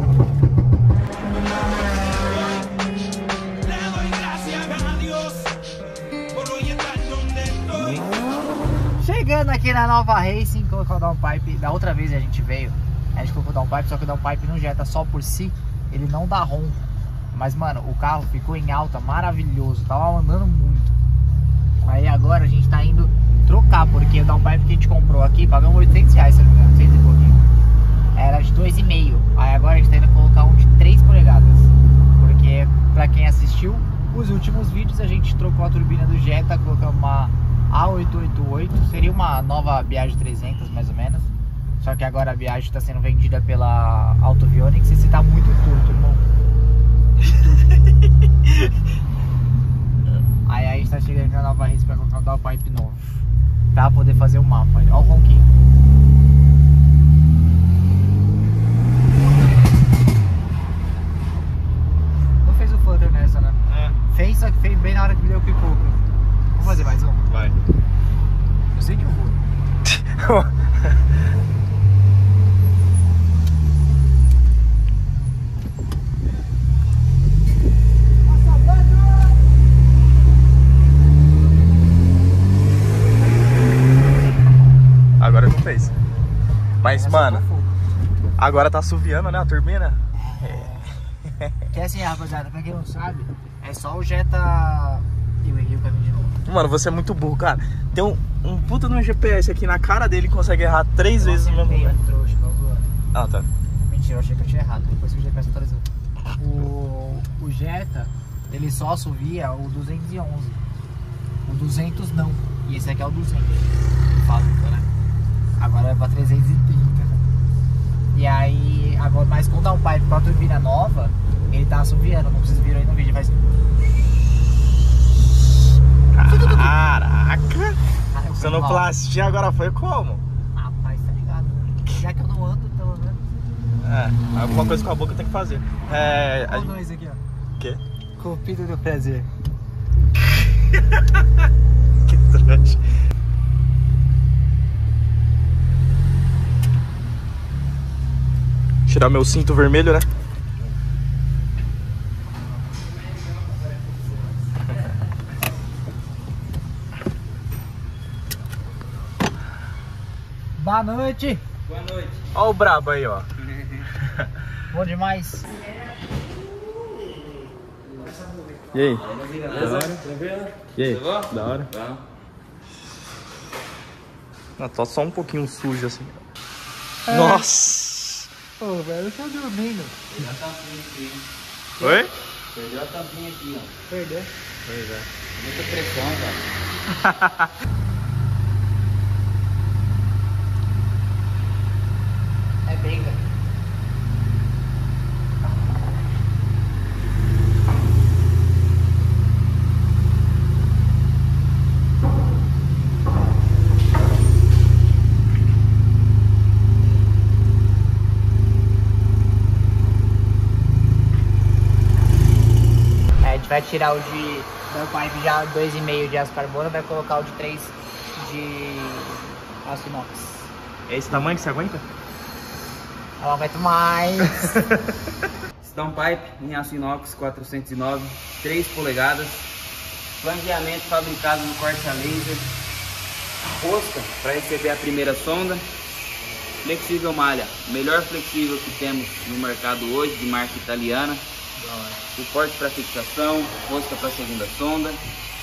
Chegando aqui na nova Racing, colocou o downpipe. Da outra vez a gente veio, a gente colocou o downpipe, só que o downpipe não jeta só por si, ele não dá ronco. Mas, mano, o carro ficou em alta, maravilhoso, tava andando muito. Aí agora a gente tá indo trocar, porque o downpipe que a gente comprou aqui, pagamos 800 reais, se não me engano, 100 e pouquinho. Era de 2,5. Aí agora a gente tá indo colocar um de 3 polegadas. Porque, pra quem assistiu os últimos vídeos, a gente trocou a turbina do Jetta, colocamos uma A888, seria uma nova Biage 300 mais ou menos. Só que agora a Biage está sendo vendida pela Autovionix e se tá muito curto, irmão. Aí a gente tá chegando na nova race pra colocar o downpipe novo. Pra poder fazer o mapa. Olha o ronquinho. Não fez o flutter nessa, né? É, Fez, só que fez bem na hora que deu o pipoco. Vamos fazer mais um? vai. Eu sei que eu vou. Agora não fez. Mas, Essa mano, agora tá assoviando, né, a turbina? Que assim, rapaziada, pra quem não sabe, é só o Jetta e o caminho de novo. Mano, você é muito burro, cara. Tem um, um puta no GPS aqui na cara dele consegue errar três vezes no mesmo lugar. trouxa, tá. Ah, tá. Mentira, eu achei que eu tinha errado, depois que o GPS atualizou. O, o Jetta, ele só assovia o 211. O 200 não. E esse aqui é o 200. De fábrica, né? Agora é pra 330. né? E aí, agora, mas com o downpipe com a turbina nova, ele tá assoviando, como vocês viram aí no vídeo, faz... Caraca! Mal. Sonoplastia agora foi como? Rapaz, tá ligado? Já que eu não ando, pelo menos. É, alguma coisa com a boca tem que fazer. É. Olha gente... nós aqui, ó. O quê? Cupido do prazer. Que trash. Tirar meu cinto vermelho, né? Boa noite. Boa noite. Ó o brabo aí, ó. Bom demais. E aí? Beleza? Tranquilo? E aí? Da hora. Vamos. Não, tá só um pouquinho sujo assim. Nossa! Ô, velho, eu tô dormindo. Perdeu a tampinha aqui. Oi? Perdeu a tampinha aqui, ó. Perdeu. Pois é. Muita pressão, cara. É benga. É, a gente vai tirar o de downpipe já 2,5 de aço carbono, vai colocar o de 3 de aço inox. É esse tamanho que você aguenta? Eu aguento mais. Stonepipe em aço inox 409, 3 polegadas. Flanqueamento fabricado no corte a laser. Rosca para receber a primeira sonda. Flexível malha, melhor flexível que temos no mercado hoje, de marca italiana. Suporte para fixação, rosca para segunda sonda.